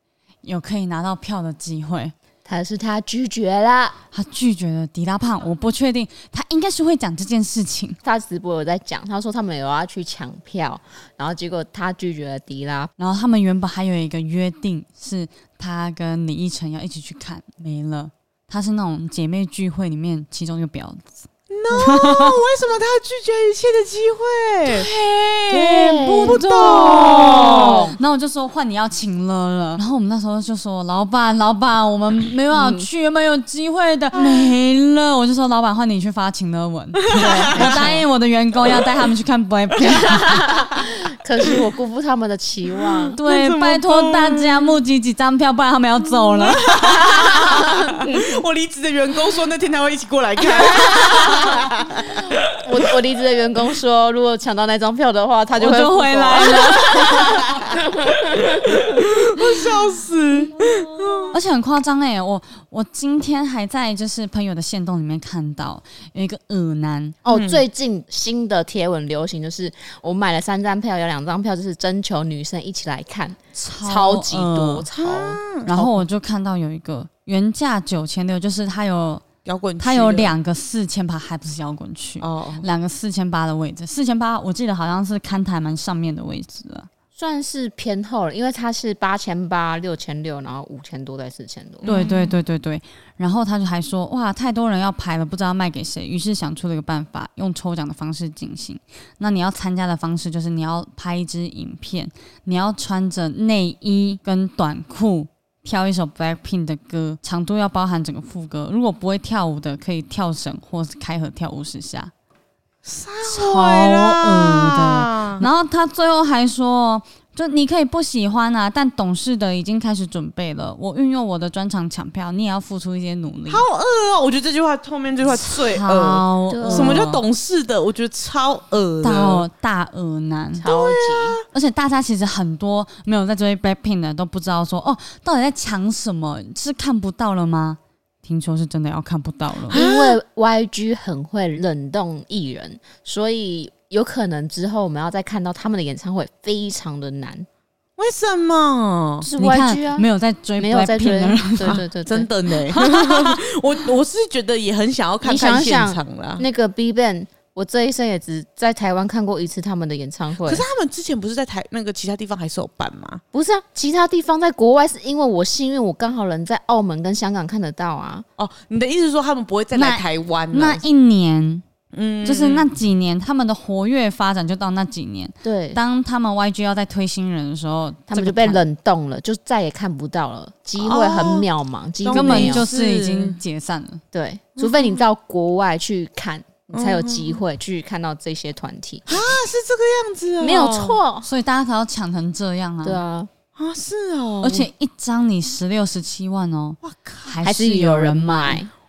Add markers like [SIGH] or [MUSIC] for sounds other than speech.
有可以拿到票的机会，她是她拒绝了。他拒绝了迪拉胖，我不确定，他应该是会讲这件事情。她直播有在讲，她说他们有要去抢票，然后结果她拒绝了迪拉。然后他们原本还有一个约定，是他跟李依晨要一起去看，没了。他是那种姐妹聚会里面其中一个婊子， No，为哦什么他要拒绝一切的机会？对不懂然后我就说换你要请了了，然后我们那时候就说老板，老板，我们没办嗯法去，原本有机会的没了。我就说老板，换你去发请了 [LAUGHS] 文，我答应我的员工要带他们去看 Blackpink，可是我辜负他们的期 [LAUGHS] 望。对，拜托大家募集几张票，不然他们要走了。 [LAUGHS] 我离职的员工说那天他会一起过来 [LAUGHS] 看，我我离职的员工说，如果抢到那张票的话，他就我会就复活回来。了，笑死！而且很夸张哎！我我今天还在就是朋友的线洞里面看到有一个耳男，哦，最近新的贴文流行就是，我买了三张票，有两张票就是征求女生一起来看，超级多，恶超然后我就看到有一个原价九千六，就是它有摇滚区的，它有两个四千八，还不是摇滚区，哦，两个四千八的位置，四千八我记得好像是看台蛮上面的位置了。算是偏后了，因为它是八千八、六千六，然后五千多再四千多。对对对对对，然后他就还说哇，太多人要排了，不知道卖给谁，于是想出了一个办法，用抽奖的方式进行。那你要参加的方式就是你要拍一支影片，你要穿着内衣跟短裤。挑一首 Blackpink 的歌，长度要包含整个副歌。如果不会跳舞的，可以跳绳或是开合跳五十下。超嗯恶然后他最后还说，就你可以不喜欢啊，但懂事的已经开始准备了。我运用我的专长抢票，你也要付出一些努力。好恶哦！我觉得这句话后面这句话最恶。超对恶什么叫懂事的？我觉得超恶到的。大恶 [LAUGHS] 男？超级、而且大家其实很多没有在追 Blackpink 的都不知道说哦，到底在抢什么？是看不到了吗？听说是真的要看不到了。因为 YG 很会冷冻艺人，所以有可能之后我们要再看到他们的演唱会非常的难。为什么？是你 YG 啊看，没，有在追没有 BLACKPINK 在的追，人，对对对 [LAUGHS] 对，真 [LAUGHS] 的呢，我我是觉得也很想要看看你现想想场啦。那个 B Ban，我这一生也只在台湾看过一次他们的演唱会。可是他们之前不是在台那个其他地方还是有办吗？不是啊，其他地方在国外是因为我幸运，我刚好人在澳门跟香港看得到啊。哦，你的意思是说他们不会再来那台湾那了？一年嗯就是那几年他们的活跃发展就到那几年。对，当他们 YG 要在推新人的时候，他们这个就被团冷冻了，就再也看不到了，机会很渺茫，机会根没本有。就是已是经解散了。对，除非你到国外去看，嗯你才有机会去看到这些团体，那是这个样子、哦，没有错。所以大家才要抢成这样啊！对啊，啊，是哦，而且一张你十六十七万哦，哇靠，还还是是有有人人买买。。